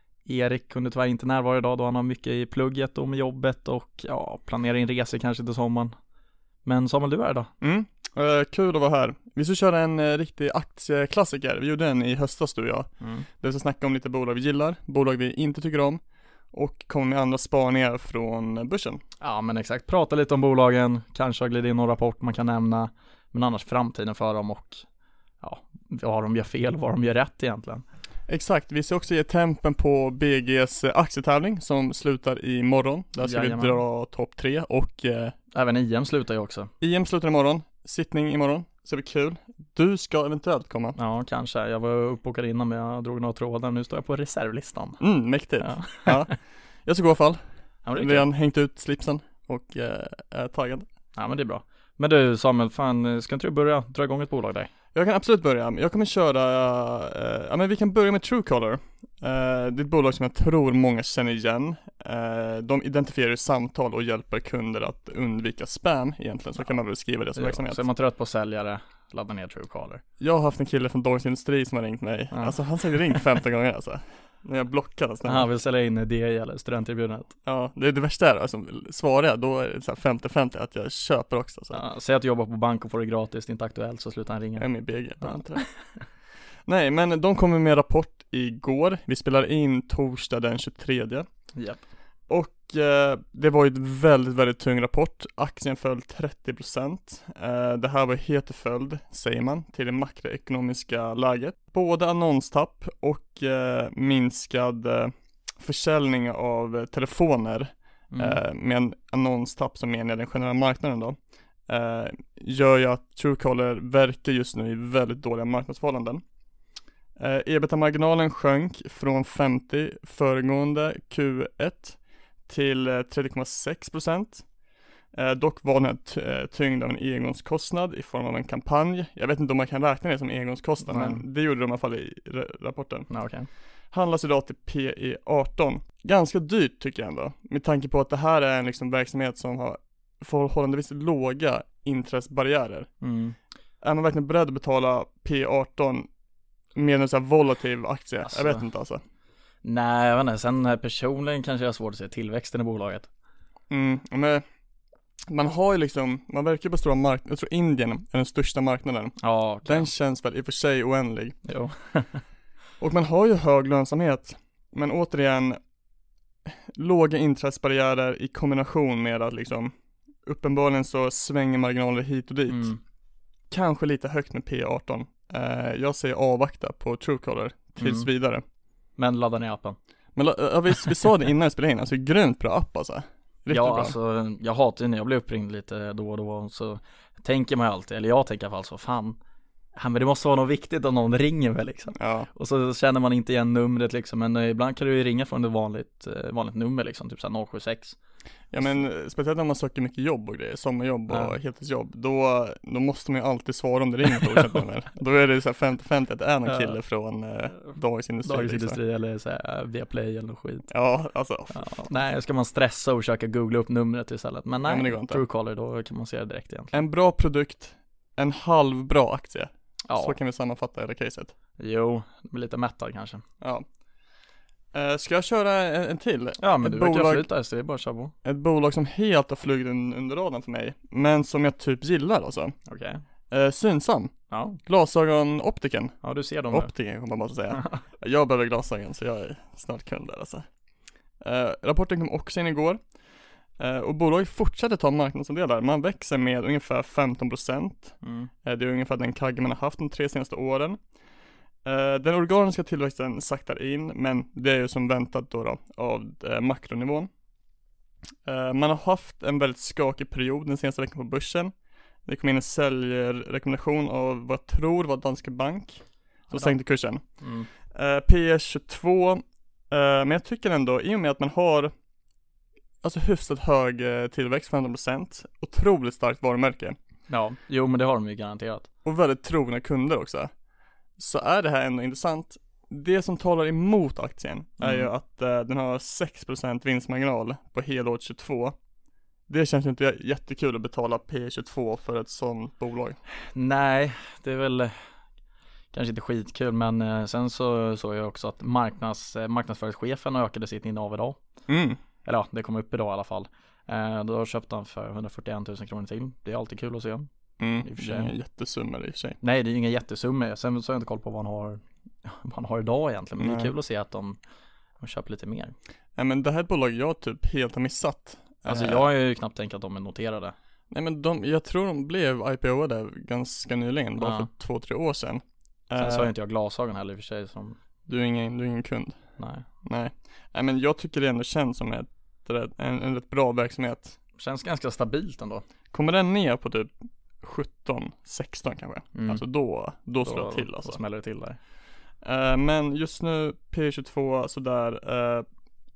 Erik kunde tyvärr inte närvara idag då han har mycket i plugget och med jobbet och ja, planerar in resor kanske till sommaren. Men Samuel, du är här då. Mm. Eh, kul att vara här. Vi ska köra en eh, riktig aktieklassiker. Vi gjorde en i höstas du och jag. Mm. Där vi ska snacka om lite bolag vi gillar, bolag vi inte tycker om och komma med andra spaningar från börsen. Ja, men exakt. Prata lite om bolagen, kanske har glidit in någon rapport man kan nämna, men annars framtiden för dem och ja, vad de gör fel och vad de gör rätt egentligen. Exakt, vi ska också ge tempen på BGs aktietävling som slutar imorgon. Där ska Jajamän. vi dra topp tre och eh, Även IM slutar ju också. IM slutar imorgon, sittning imorgon, så det blir kul. Du ska eventuellt komma. Ja, kanske. Jag var uppbokad innan men jag drog några trådar. Nu står jag på reservlistan. Mm, mäktigt. Ja, Ja. Jag ska gå i alla fall. ja men det är, kul. Redan hängt ut slipsen och eh, är taggad. ja, men det är bra. Men du Samuel, fan, ska inte du börja dra igång ett bolag där? Jag kan absolut börja, jag kommer köra, eh, ja men vi kan börja med Truecaller. Eh, det är ett bolag som jag tror många känner igen. Eh, de identifierar samtal och hjälper kunder att undvika spam egentligen, så kan man väl beskriva det som verksamhet. så är man trött på säljare, ladda ner Truecaller. Jag har haft en kille från Dagens Industri som har ringt mig, Ja. alltså han säger ringt 15 gånger alltså. När jag blockade När snälla. han vill sälja in DI eller studenterbjudandet. Ja, det är det värsta är alltså, svarar jag då är det så här 50-50 att jag köper också. Så. Ja, säg att du jobbar på bank och får det gratis, det är inte aktuellt, så slutar han ringa. MEBG Ja. ja. Nej men de kommer med rapport igår, vi spelar in torsdag den 23 Japp. Och eh, det var ju ett väldigt, väldigt tung rapport. Aktien föll 30%. Eh, det här var helt i följd, säger man, till det makroekonomiska läget. Både annonstapp och eh, minskad eh, försäljning av eh, telefoner Mm. eh, med en annonstapp som menar den generella marknaden då, eh, gör ju att Truecaller verkar just nu i väldigt dåliga marknadsförhållanden. Eh, Ebitda-marginalen sjönk från 50 föregående Q1 till eh, 3,6 procent. Eh, dock var den här ty- eh, tyngd av en engångskostnad i form av en kampanj. Jag vet inte om man kan räkna det som engångskostnad, Nej. men det gjorde de i alla fall i ra- rapporten. Ja, okej. Handlas idag till PE 18. Ganska dyrt tycker jag ändå, med tanke på att det här är en liksom verksamhet som har förhållandevis låga intressebarriärer. Mm. Är man verkligen beredd att betala PE 18 med en sån här volatil aktie? Alltså. Jag vet inte alltså. Nej, jag vet inte. Sen eh, personligen kanske jag har svårt att se tillväxten i bolaget. Mm, men man har ju liksom, man verkar ju på stora marknader, jag tror Indien är den största marknaden. Ja, okej. Den känns väl i och för sig oändlig. Jo. Och man har ju hög lönsamhet, men återigen låga intressebarriärer i kombination med att liksom uppenbarligen så svänger marginaler hit och dit. Mm. Kanske lite högt med P18. Eh, jag säger avvakta på Truecaller tills Mm. vidare. Men ladda ner appen. Men la- ja, vi, vi sa det innan vi spelade in, alltså grymt bra app alltså. Riktigt ja, bra. alltså jag hatar ju när jag blir uppringd lite då och då så tänker man ju alltid, eller jag tänker i alla fall så, fan, ja, men det måste vara något viktigt om någon ringer väl liksom. Ja, Och så känner man inte igen numret liksom, men eh, ibland kan du ju ringa från ett vanligt, eh, vanligt nummer liksom, typ såhär 076. ja men eh, speciellt när man söker mycket jobb och grejer, sommarjobb och Ja. heltidsjobb, då, då måste man ju alltid svara om det ringer till exempel. väl. Då är det så här 50-50 att det är Ja. någon kille från eh, Dagens Industri. Dagens liksom. Industri eller såhär Viaplay eller något skit. Ja, alltså. Ja, nej, ska man stressa och försöka googla upp numret istället. Men nej, men det går inte. Truecaller, då kan man se det direkt egentligen. En bra produkt, en halv bra aktie. Ja, Så kan vi sammanfatta hela caset. jo, det blir lite mättad kanske. Ja. Eh, ska jag köra en, en till? Ja, men Ett du verkar bolag- flyt där, så det är bara att köra på. Ett bolag som helt har flugit un, under radarn för mig, men som jag typ gillar alltså. Okej. Eh, synsam. Ja, Glasögonoptiken. ja, du ser dem nu. Optiken kommer man bara att säga. jag behöver glasögon så jag är snart kund där alltså. Eh, rapporten kom också in igår. Eh, och bolaget fortsätter ta marknadsandelar. Man växer med ungefär 15 procent. Mm. Eh, Det är ungefär den kagge man har haft de tre senaste åren. Eh, Den organiska tillväxten saktar in, men det är ju som väntat då, då av eh, makronivån. Eh, Man har haft en väldigt skakig period den senaste veckan på börsen. Det kom in en säljrekommendation av vad jag tror var Danske Bank, som sänkte kursen. Mm. Eh, PS 22, eh, men jag tycker ändå, i och med att man har alltså hyfsat hög eh, tillväxt, 15%, otroligt starkt varumärke Ja, jo men det har de ju garanterat. och väldigt trogna kunder också, så är det här ändå intressant. Det som talar emot aktien är Mm. ju att eh, den har 6% vinstmarginal på helåret 22. Det känns ju inte j- jättekul att betala P22 för ett sånt bolag. Nej, det är väl eh, kanske inte skitkul men eh, sen så såg jag också att marknads, eh, marknadsföringschefen ökade sitt innehav idag. Mm. Eller ja, det kom upp idag i alla fall. Eh, Då köpte han för 141 000 kronor till. Det är alltid kul att se. Mm. I och för Det sig. är inga jättesummor i och för sig. Nej, det är ju inga jättesummor. Sen så har jag inte koll på vad han har, vad han har idag egentligen. Men det Nej. är kul att se att de, de köper lite mer. Nej men det här är ett bolag jag typ helt har missat. Alltså Eh, jag har ju knappt tänkt att de är noterade. Nej men de, jag tror de blev IPO-ade ganska nyligen, bara Ja. för två, tre år sedan. Sen Eh, så har ju inte jag glasögon heller i och för sig. Som, du, är ingen, du är ingen kund. nej. Nej. Nej men jag tycker det ändå känns som ett, rätt- en, en rätt bra verksamhet. Känns ganska stabilt ändå. Kommer den ner på typ 17, 16 kanske? Mm. Alltså då, då slår jag till Då alltså. smäller det till där. Eh, men just nu P22 sådär, eh,